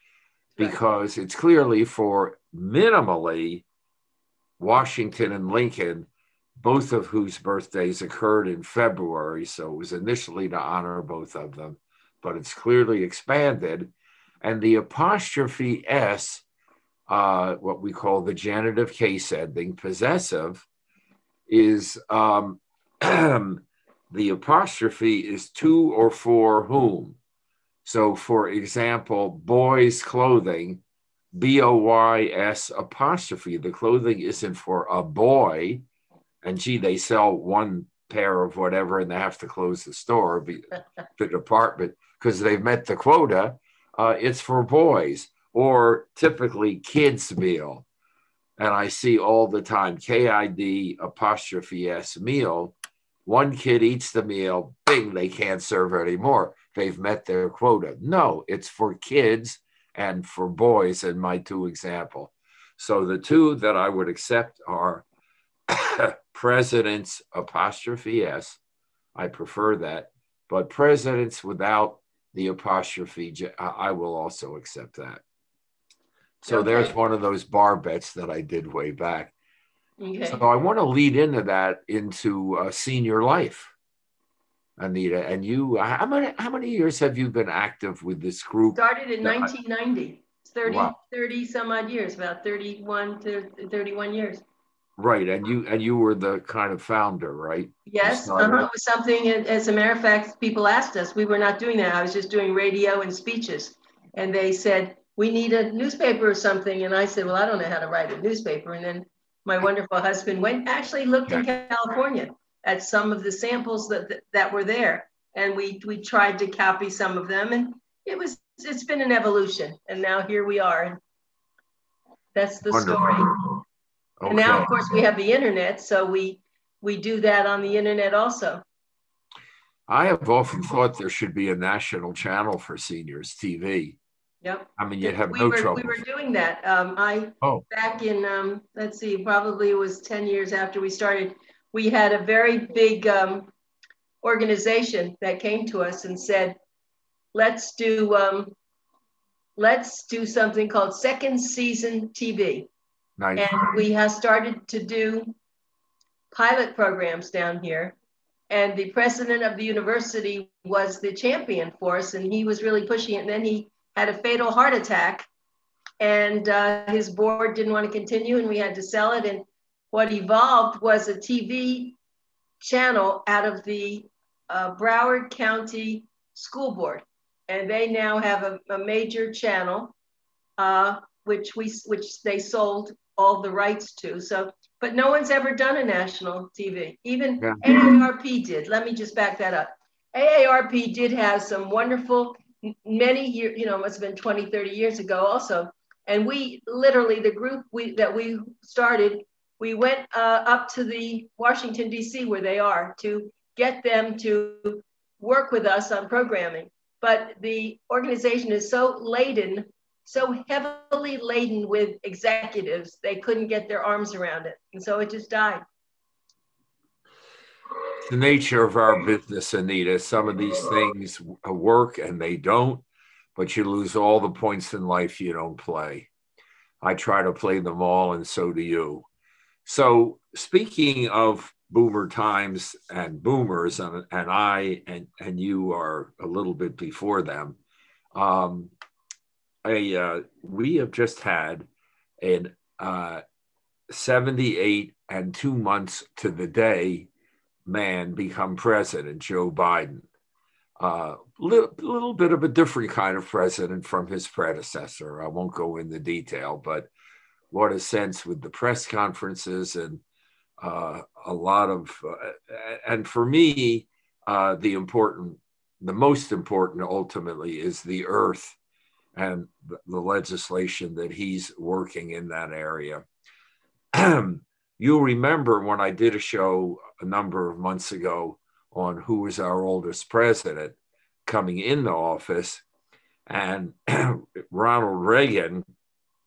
because it's clearly for minimally Washington and Lincoln both of whose birthdays occurred in February. So it was initially to honor both of them, but it's clearly expanded. And the apostrophe S, uh, what we call the genitive case ending, possessive, is um, the apostrophe is to or for whom. So, for example, boys' clothing, B O Y S apostrophe, the clothing isn't for a boy, and gee, they sell one pair of whatever and they have to close the store, the department, because they've met the quota. Uh, it's for boys or typically kids' meal. and I see all the time KID apostrophe S meal. One kid eats the meal, bing, they can't serve anymore. They've met their quota. No, it's for kids and for boys in my two example. So the two that I would accept are presidents apostrophe S. I prefer that, but presidents without the apostrophe, I will also accept that. So okay. there's one of those bar bets that I did way back. Okay. So I want to lead into that into uh, senior life, Anita. And you, how many how many years have you been active with this group? Started in 1990. 30, wow. 30 some odd years, about 31 to 31 years. Right, and you and you were the kind of founder, right? Yes, uh-huh. it was something. As a matter of fact, people asked us. We were not doing that. I was just doing radio and speeches, and they said, we need a newspaper or something. And I said, well, I don't know how to write a newspaper. And then my wonderful husband went, actually looked in California at some of the samples that, that, that were there. And we, we tried to copy some of them and it was, it's been an evolution. And now here we are. That's the Wonderful. story. Okay. And now, of course, we have the internet. So we, we do that on the internet also. I have often thought there should be a national channel for seniors TV Yep. I mean, you'd have we no were, trouble. We were doing that. Um, I oh. back in um, let's see, probably it was ten years after we started. We had a very big um, organization that came to us and said, "Let's do um, let's do something called second season TV." Nice. And we have started to do pilot programs down here. And the president of the university was the champion for us, and he was really pushing it. And then he had a fatal heart attack and uh, his board didn't want to continue and we had to sell it. And what evolved was a TV channel out of the uh, Broward County School Board. And they now have a, a major channel, uh, which we which they sold all the rights to. So, but no one's ever done a national TV. Even yeah. AARP did. Let me just back that up. AARP did have some wonderful many years, you know, must have been 20, 30 years ago also. And we literally, the group we, that we started, we went uh, up to the Washington, D.C., where they are to get them to work with us on programming. But the organization is so laden, so heavily laden with executives, they couldn't get their arms around it. And so it just died the nature of our business, Anita. Some of these things work and they don't, but you lose all the points in life you don't play. I try to play them all, and so do you. So, speaking of boomer times and boomers, and, and I and, and you are a little bit before them, um, a, uh, we have just had an uh, 78 and two months to the day man become president, Joe Biden. A uh, little, little bit of a different kind of president from his predecessor. I won't go into detail, but what a sense with the press conferences and uh, a lot of, uh, and for me, uh, the important, the most important ultimately is the earth and the legislation that he's working in that area. You'll remember when I did a show a number of months ago on who was our oldest president coming into office, and Ronald Reagan